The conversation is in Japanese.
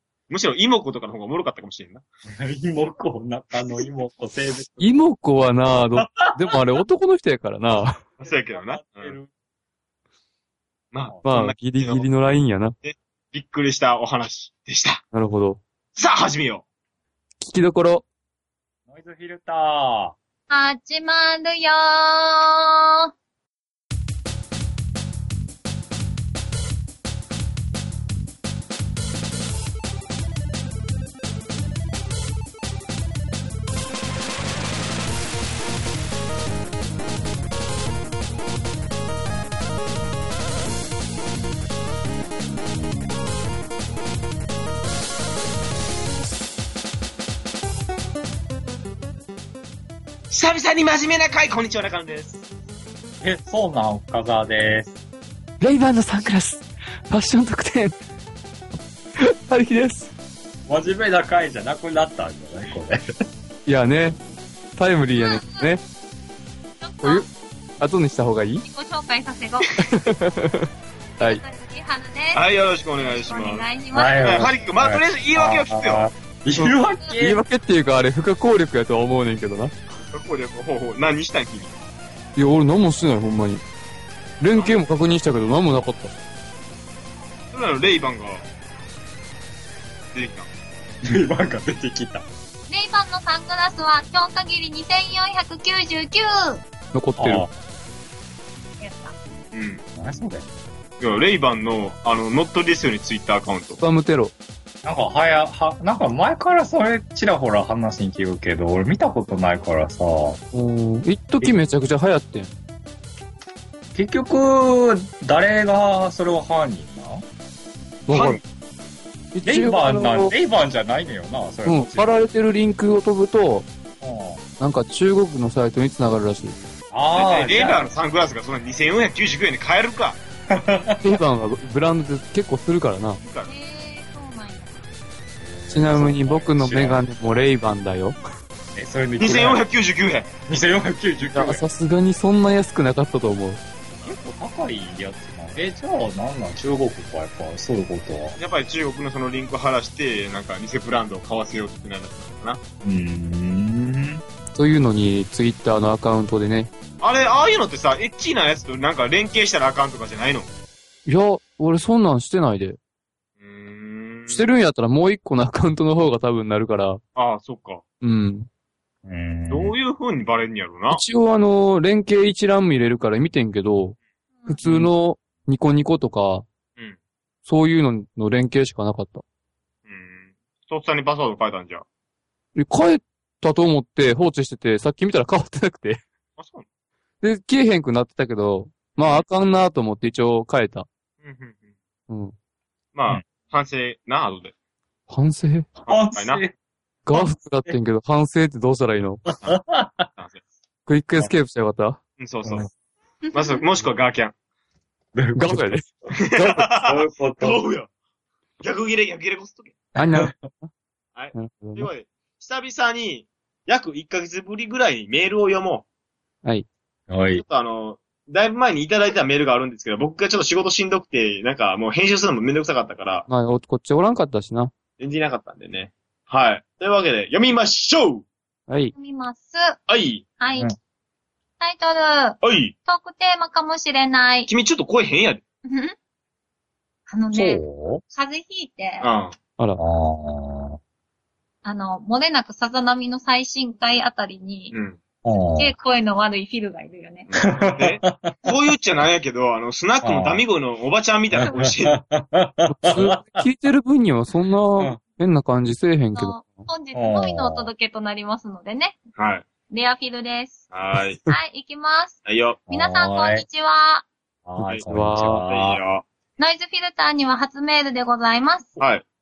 むしろ、妹子とかの方がおもろかったかもしれんな。 妹子、中の妹子、性別。妹子はな、ど、でもあれ男の人やからな。そうやけどな。うんまあ、そんまあな、ギリギリのラインやな。びっくりしたお話でした。なるほど。さあ、始めよ聞きどころ。ノイズフィルター。始まるよー。う久々に真面目な回、こんにちは、中野です。え、そうなん、深沢です。レイバンのサングラス。ファッション特典。はるきです。真面目な回じゃなくなったんじゃないこれ。いやね、タイムリーやね。ね。ちょっとこういう、後にした方がいい自己紹介させご。 はい。杉原です。はい、よろしくお願いします。おはい願いします。はいハリキ君、まあ、とりあえず言い訳を聞くよ。あー。言い言い訳訳っていうか、あれ不可抗力やとは思うねんけどな。いここで、ほうほう、何したん君。や、俺何もしてない、ほんまに。連携も確認したけど何もなかった。それなのレイバンが、出てきた。言い訳が出てきた。レイバンのサングラスは今日限り2499残ってる。やっうた。ん。あー。何それいや、レイバンの、あの、乗っ取りですよね、ツイッターアカウントス。パムテロ。なんか、はや、は、なんか前からそれちらほら話に聞くけど、俺見たことないからさ、おー一時めちゃくちゃ流行ってん。結局、誰がそれを犯人なんわかはるい。一レイ応バあンなん、の、レイバンじゃないのよな、それ。うん、貼られてるリンクを飛ぶと、うんなんか中国のサイトに繋がるら しい。ああ、レイじゃバあンのサングラスがそんな2499円で買えるか。レイバンはブランドで結構するからいな。いからえー、そうなんや。ちなみに僕のメガネもレイバンだよ。え、それで2499円。 2499いや、円。さすがにそんな安くなかったと思う。結構高いやつな。え、じゃあなんなん中国かやっぱ、そういうことは。やっぱり中国のそのリンクを晴らして、なんか偽ブランドを買わせようってなるのかうーん。というのに、ツイッターのアカウントでね。な。あれ、ああいうのってさ、エッチなやつとなんか連携したらあかんとかじゃないのいや、俺そんなんしてないで。うーん。してるんやったらもう一個のアカウントの方が多分なるから。ああ、そっか。うん。うーんどういう風にバレんねやろうな。一応あの、連携一覧見れるから見てんけど、う普ん通のニコニコとか、うんそういうのの連携しかなかった。うん。とっさにパスワード変えたんじゃ。え、変えだと思って放置してて、さっき見たら変わってなくて。 あ、そうで、消えへんくなってたけど、まああかんなと思って一応変えた。なのうんうんうん。うん。まあ、うん反省な、後で。反省あ。はいな。ガーフだってんけど、反省ってどうしたらいい の反省クイックエスケープしてよかっうん、そうそううんまず、もしくはガーキ ャン。たガーフやで。そういうこと。うや。逆切れ、逆切れこすっとけ。あんな。はいなるほどというね。ことで、久々に、約1ヶ月ぶりぐらいにメールを読もはう。ちょいっ。とあの、だいぶ前にいただいたメールがあるんですけど、僕がちょっと仕事しんどくて、なんかもう編集するのもめんどくさかったから、まあ、おこっちおらんかったしな。全然いなかったんでね。はい。というわけで、読みましょう はい。みます。はい、はい。うんタイトル、はい。トークテーマかもしれない。君ちょっと声変やで。うん あのね、そ風邪ひいて、うん。あらう。ああの、漏れなくさざ波の最新回あたりに、うん。あ。あで、声の悪いフィルがいるよね。で、こう言っちゃなんやけど、あの、スナックのダミゴのおばちゃんみたいな声して る。普通聞いてる分にはそんな変な感じせえへんけど。本日恋のお届けとなりますのでね、はい。レアフィルです。はーい。はい、行 きます。はいよ。皆さんこんにちは。ははいい、ここんんににちちはいは。よ。ノイズフィルターには初メールでございます。はい。あり